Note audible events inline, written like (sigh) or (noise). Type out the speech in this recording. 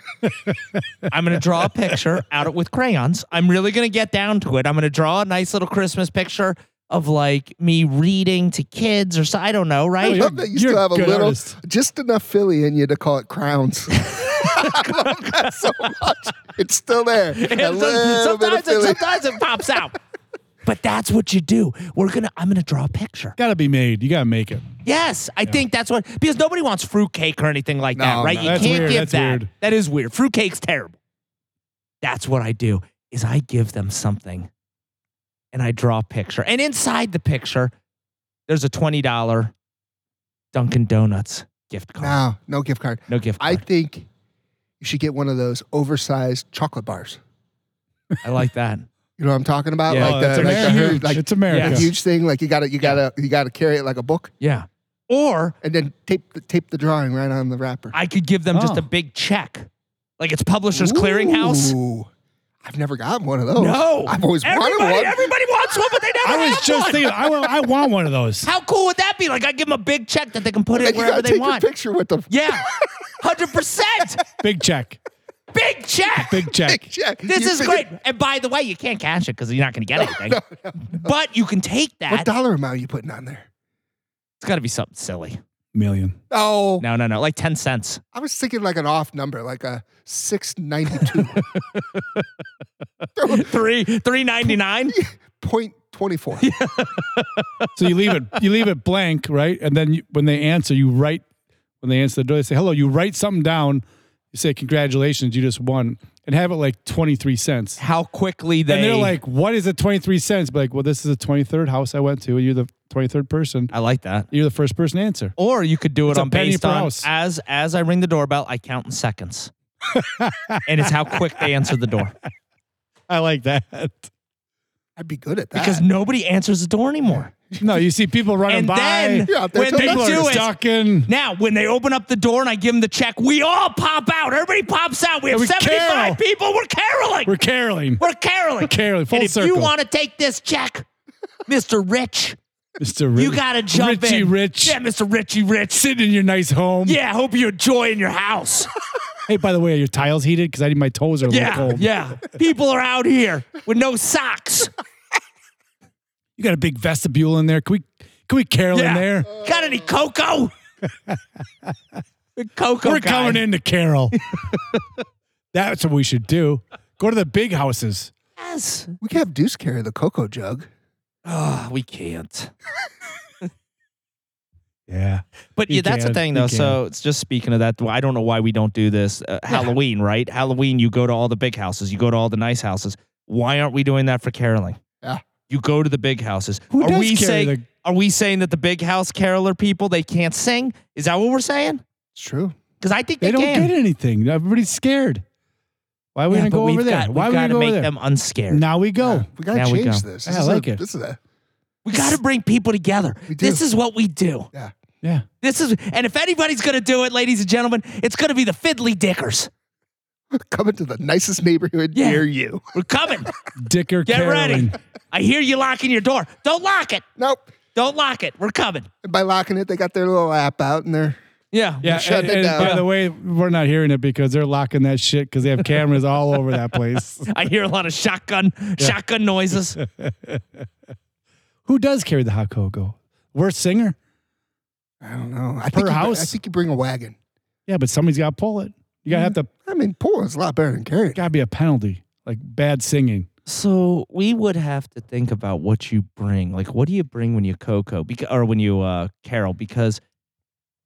I'm going to draw a picture out of, with crayons. I'm really going to get down to it. I'm going to draw a nice little Christmas picture of like me reading to kids or so. I don't know, I Oh, right? love that you you're still a have a good little, artist. just enough Philly in you to call it (laughs) crowns. (laughs) I love that so much. It's still there. (laughs) (laughs) And a so- little bit of sometimes, it, Philly. sometimes it pops out. But that's what you do. We're gonna. I'm gonna draw a picture. Gotta be made. You gotta make it. Yes, I think that's what because nobody wants fruitcake or anything like that, No, right? no. You That's can't weird, give that's that. weird. That is weird. Fruitcake's terrible. That's what I do is I give them something and I draw a picture. And inside the picture, there's a $20 Dunkin' Donuts gift card. No, no gift card. No gift I card. think you should get one of those oversized chocolate bars. I, like that. You know what I'm talking about? Yeah. Oh, like it's the, like the, America. huge, like it's America. the huge thing. Like you gotta, you gotta, you gotta carry it like a book, Yeah. Or and then tape the, tape the drawing right on the wrapper. I could give them just Oh. a big check. Like it's Publishers Clearinghouse. Ooh. I've never gotten one of Oh, those. No. I've always everybody, wanted one. Everybody wants one, but they never I was have just (laughs) one. thinking. I want. I want one of those. How cool would that be? Like I give them a big check that they can put it and you wherever gotta they take want. a picture with them. Yeah, hundred percent. Big check. Big check. Big check. Check. this You is figure- great. And by the way, you can't cash it because you're not going to get anything. But you can take What that. dollar amount are you putting on there? It's got to be something silly. Million. Oh, No, no, no. Like ten (laughs) cents. I was thinking like an off number, like a six ninety two Three, three ninety nine. point twenty four. So you (laughs) leave it. You leave it blank, right? And then you, when they answer, you write. When they answer the door, they say hello. You write something down. You say congratulations, you just won, and have it like twenty three (laughs) cents. How quickly they? and they're like, "What is a twenty three cents?" But like, well, this is the twenty third house I went to, and you're the twenty third person. I like that. You're the first person to (laughs) answer. Or you could do it It's a on penny based per on house. as as I ring the doorbell, I count in seconds, and it's how quick they answer the door. I like that. I'd be good at that. because nobody answers the door anymore. No, you see people running And by. then Yeah, that's when what they I'm people do are it, talking. Now, when they open up the door and I give them the check, we all pop out. Everybody pops out. We have we 75 carol. people. We're caroling. We're caroling, We're caroling. We're caroling. Full and if you circle. want to take this check, Mr. Rich, Mr. Rich. you got to jump Richie in. Rich. Yeah, Mr. Richie Rich. Sitting in your nice home. Yeah, hope you enjoy in your (laughs) house. Hey, by the way, are your tiles heated? Because I need my toes are a little Yeah, cold. yeah. People are out here with no socks. You got a big vestibule in there. Can we can we carol Yeah. Oh, in there? Got any (laughs) cocoa? The cocoa. We're guy. coming in to carol. That's what we should do. Go to the big houses. Yes. we could have Deuce carry the cocoa jug. Oh, we can't. Yeah. But You yeah, that's the can, thing, you though. So it's just speaking of that, I don't know why we don't do this. (laughs) Uh, Halloween, right? Halloween, you go to all the big houses, you go to all the nice houses. Why aren't we doing that for caroling? Yeah. You go to the big houses. Who are does we carry saying? the- Are we saying that the big house caroler people they can't sing? Is that what we're saying? It's true. Because I think They they, don't can. get anything. Everybody's scared. Why are we Yeah, gonna but go we've over there? got- Why are we've we got gonna to go make over there? them unscared. Now we go. Yeah, we gotta Now we change go. this. Yeah, This I is like a, it. This is a We got to bring people together. We do. This is what we do. yeah. (laughs) Yeah. This is, and if anybody's going to do it, ladies and gentlemen, it's going to be the fiddly dickers. Coming to the nicest neighborhood Yeah. near you. We're (laughs) coming. Dicker Get caroling. ready. I hear you locking your door. Don't lock it. Nope. Don't lock it. We're coming. And by locking it, they got their little app out and they're Yeah. Yeah, Shut and, it and down. by the way, we're not hearing it because they're locking that shit because they have cameras all over that place. (laughs) I hear a lot of shotgun shotgun noises. Who does carry the hot cocoa? Worst singer? I don't know. I Per think you- I house? think you bring a wagon. Yeah, but somebody's got to pull it. You got to have to. I mean, pool is a lot better than carrying. Got to be a penalty, like bad singing. (laughs) So we would have to think about what you bring. Like, what do you bring when you cocoa beca- or when you uh, carol? Because